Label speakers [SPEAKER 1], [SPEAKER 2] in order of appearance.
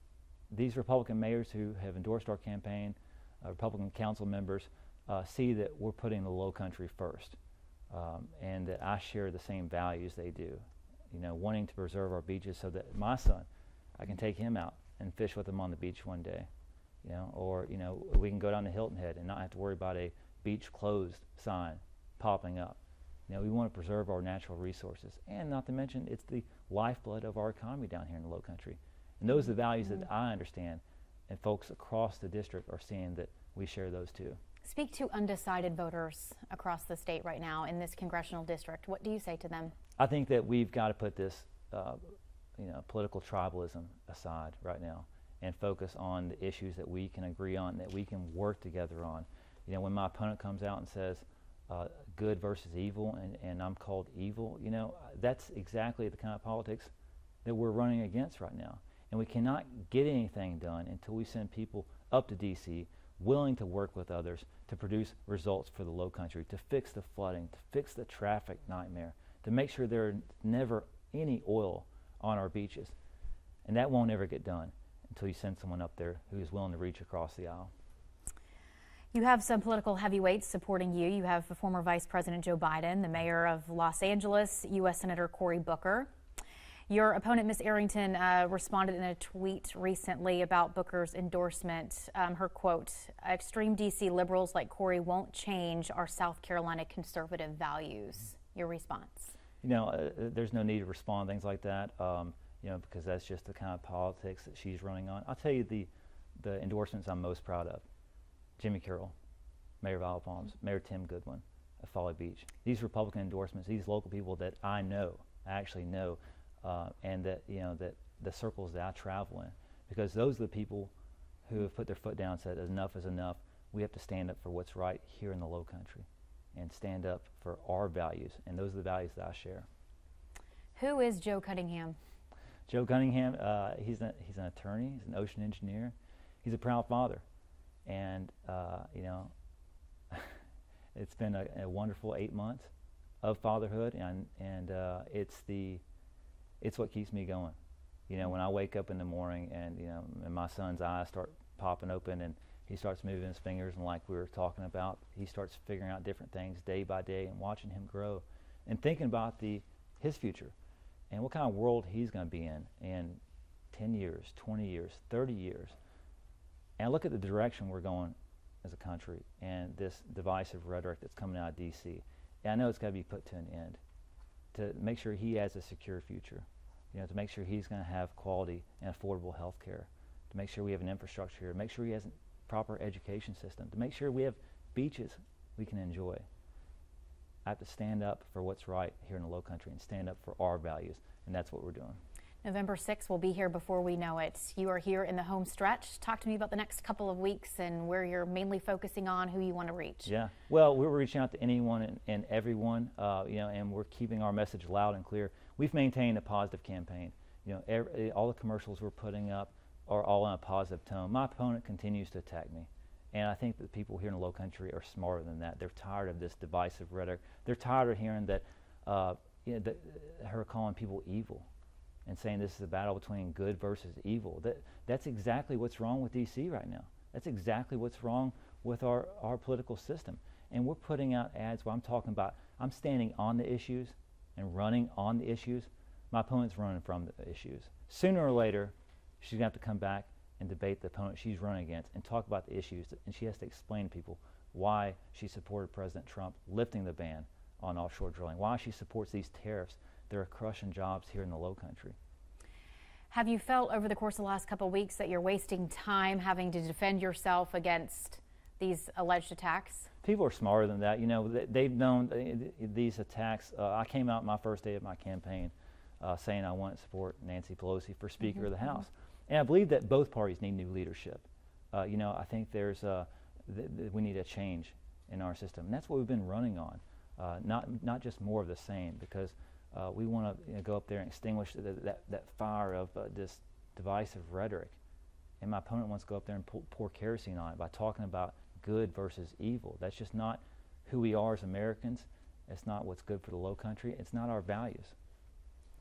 [SPEAKER 1] these Republican mayors who have endorsed our campaign, uh, Republican council members, uh, see that we're putting the low country first um, and that I share the same values they do. You know, wanting to preserve our beaches so that my son, I can take him out and fish with him on the beach one day. You know, or, you know, we can go down to Hilton Head and not have to worry about a beach closed sign popping up. You know, we want to preserve our natural resources. And not to mention, it's the lifeblood of our economy down here in the low country. And those are the values that I understand, and folks across the district are seeing that we share those too.
[SPEAKER 2] Speak to undecided voters across the state right now in this congressional district. What do you say to them?
[SPEAKER 1] I think that we've got to put this, uh, you know, political tribalism aside right now and focus on the issues that we can agree on, that we can work together on. You know, when my opponent comes out and says uh, good versus evil, and, and I'm called evil, you know, that's exactly the kind of politics that we're running against right now. And we cannot get anything done until we send people up to D.C willing to work with others to produce results for the low country, to fix the flooding, to fix the traffic nightmare, to make sure there's never any oil on our beaches. And that won't ever get done until you send someone up there who is willing to reach across the aisle.
[SPEAKER 2] You have some political heavyweights supporting you. You have former Vice President Joe Biden, the mayor of Los Angeles, U.S. Senator Cory Booker, your opponent, Ms. Arrington, uh, responded in a tweet recently about Booker's endorsement. Um, her quote Extreme DC liberals like Cory won't change our South Carolina conservative values. Your response?
[SPEAKER 1] You know, uh, there's no need to respond to things like that, um, you know, because that's just the kind of politics that she's running on. I'll tell you the, the endorsements I'm most proud of Jimmy Carroll, Mayor of Palms, Mayor Tim Goodwin of Folly Beach. These Republican endorsements, these local people that I know, I actually know, uh, and that you know that the circles that I travel in, because those are the people who have put their foot down and said enough is enough. We have to stand up for what's right here in the Low Country, and stand up for our values, and those are the values that I share.
[SPEAKER 2] Who is Joe Cunningham?
[SPEAKER 1] Joe Cunningham, uh, he's a, he's an attorney, he's an ocean engineer, he's a proud father, and uh, you know, it's been a, a, wonderful eight months of fatherhood, and and uh, it's the it's what keeps me going. You know, mm-hmm. when I wake up in the morning and you know, and my son's eyes start popping open and he starts moving his fingers and like we were talking about, he starts figuring out different things day by day and watching him grow and thinking about the his future and what kind of world he's going to be in in 10 years, 20 years, 30 years. And I look at the direction we're going as a country and this divisive rhetoric that's coming out of D.C. And I know it's got to be put to an end to make sure he has a secure future, you know, to make sure he's going to have quality and affordable health care, to make sure we have an infrastructure here, to make sure he has a proper education system, to make sure we have beaches we can enjoy. I have to stand up for what's right here in the low country and stand up for our values, and that's what we're doing.
[SPEAKER 2] November 6th will be here before we know it. You are here in the home stretch. Talk to me about the next couple of weeks and where you're mainly focusing on, who you want to reach.
[SPEAKER 1] Yeah, well, we're reaching out to anyone and, and everyone, uh, you know, and we're keeping our message loud and clear. We've maintained a positive campaign. You know, every, all the commercials we're putting up are all in a positive tone. My opponent continues to attack me. And I think that people here in the low country are smarter than that. They're tired of this divisive rhetoric. They're tired of hearing that, uh, you know, that, her calling people evil and saying this is a battle between good versus evil. That, that's exactly what's wrong with D.C. right now. That's exactly what's wrong with our, our political system. And we're putting out ads where I'm talking about, I'm standing on the issues and running on the issues. My opponent's running from the issues. Sooner or later, she's going to have to come back and debate the opponent she's running against and talk about the issues. And she has to explain to people why she supported President Trump lifting the ban on offshore drilling, why she supports these tariffs that are crushing jobs here in the low country.
[SPEAKER 2] Have you felt over the course of the last couple of weeks that you're wasting time having to defend yourself against these alleged attacks?
[SPEAKER 1] People are smarter than that. You know, they've known uh, these attacks. Uh, I came out my first day of my campaign uh, saying I want to support Nancy Pelosi for Speaker mm-hmm. of the mm-hmm. House. And I believe that both parties need new leadership. Uh, you know, I think there's a, th- th- we need a change in our system. And that's what we've been running on, uh, not, not just more of the same, because uh, we want to you know, go up there and extinguish the, that, that fire of uh, this divisive rhetoric. And my opponent wants to go up there and pour, pour kerosene on it by talking about good versus evil. That's just not who we are as Americans. It's not what's good for the low country. It's not our values.